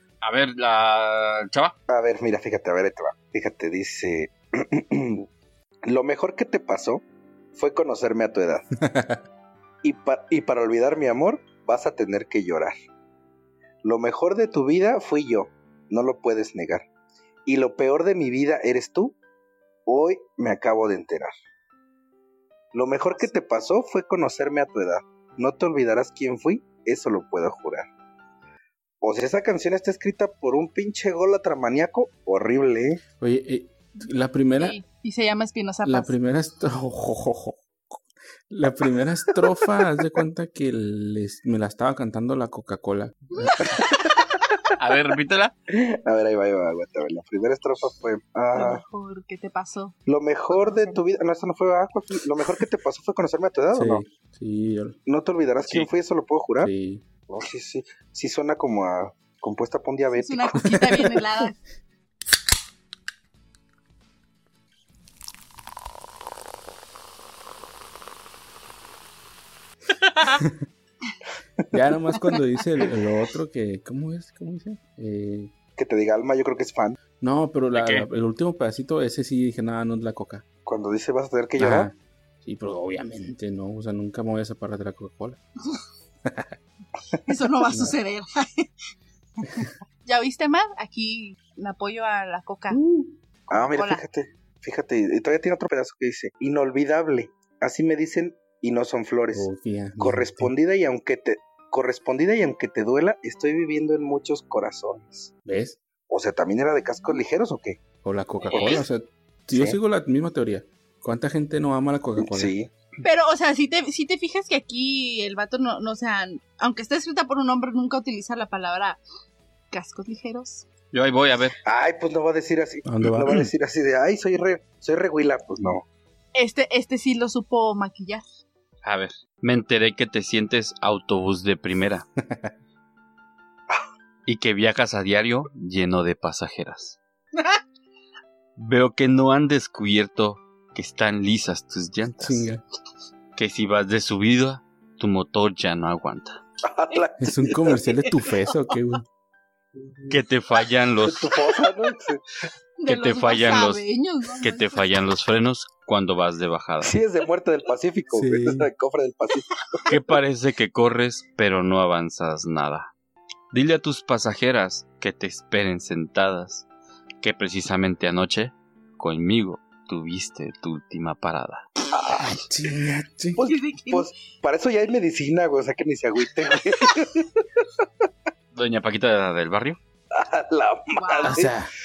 A ver, la chava. A ver, mira, fíjate, a ver, ahí te va. Fíjate, dice. Lo mejor que te pasó fue conocerme a tu edad. y, pa- y para olvidar mi amor, vas a tener que llorar. Lo mejor de tu vida fui yo, no lo puedes negar. Y lo peor de mi vida eres tú. Hoy me acabo de enterar. Lo mejor que te pasó fue conocerme a tu edad. No te olvidarás quién fui, eso lo puedo jurar. O sea, esa canción está escrita por un pinche golatra maníaco horrible, ¿eh? Oye, eh, la primera, Sí, Y se llama Espinosa la Paz. primera estrofa, la primera estrofa, haz de cuenta que les- me la estaba cantando la Coca-Cola. A ver, repítela. A ver, ahí va, ahí va, aguanta, a ver, La primera estrofa fue. Lo Ah, mejor que te pasó. lo mejor de tu vida. No, eso no fue. ah, ¿cuál fue? lo mejor que te pasó fue conocerme a tu edad, ¿o Sí, no? sí, yo- No te olvidarás Sí. quién fui, eso lo puedo jurar. Sí. sí. No, sí, sí. Sí suena como a compuesta por un Es diabético. una cosita bien helada. Ya nomás cuando dice el, el otro que, ¿cómo es? ¿Cómo dice? Eh, Que te diga alma, yo creo que es fan. no, pero la- ¿De qué? la- el último pedacito, ese sí dije, nada, no es la Coca. Cuando dice vas a tener que llorar. Ajá. Sí, pero obviamente no, o sea, nunca me voy a separar de la Coca-Cola. Eso no va a suceder. ¿Ya oíste, Mar? Aquí me apoyo a la coca. Ah, mira, Hola. fíjate. Fíjate. Y todavía tiene otro pedazo que dice: Inolvidable. Así me dicen y no son flores. Obviamente. Correspondida y aunque te. Correspondida y aunque te duela, estoy viviendo en muchos corazones. ¿Ves? O sea, ¿también era de cascos ligeros o qué? O la Coca-Cola, o sea, si yo Sí. sigo la misma teoría. ¿Cuánta gente no ama la Coca-Cola? Sí. Pero, o sea, si te, si te fijas que aquí el vato no, no, o sea, aunque está escrita por un hombre, nunca utiliza la palabra cascos ligeros, Yo ahí voy a ver. Ay, pues no va a decir así. ¿A dónde va? No va a decir así de, ay, soy re, soy re huila. Pues no. Este, este sí lo supo maquillar. A ver. Me enteré que te sientes autobús de primera. y que viajas a diario lleno de pasajeras. Veo que no han descubierto que están lisas tus llantas. Chinga. Que si vas de subida, tu motor ya no aguanta. A la- ¿Es un comercial de tu feso o qué, güey? Que te fallan los Tu fosa, ¿no? Sí. De Que te los fallan los- guasabeños, ¿no? que te fallan los frenos cuando vas de bajada. Sí, es de muerte del Pacífico, güey, Sí. es de cofre del Pacífico. que parece que corres pero no avanzas nada. Dile a tus pasajeras que te esperen sentadas, que precisamente anoche conmigo tuviste tu última parada. Ay, chinga, chinga. Pues, pues, para eso ya hay medicina, güey, o sea que ni se agüite, güey. Doña Paquita del barrio. A la madre. O sea,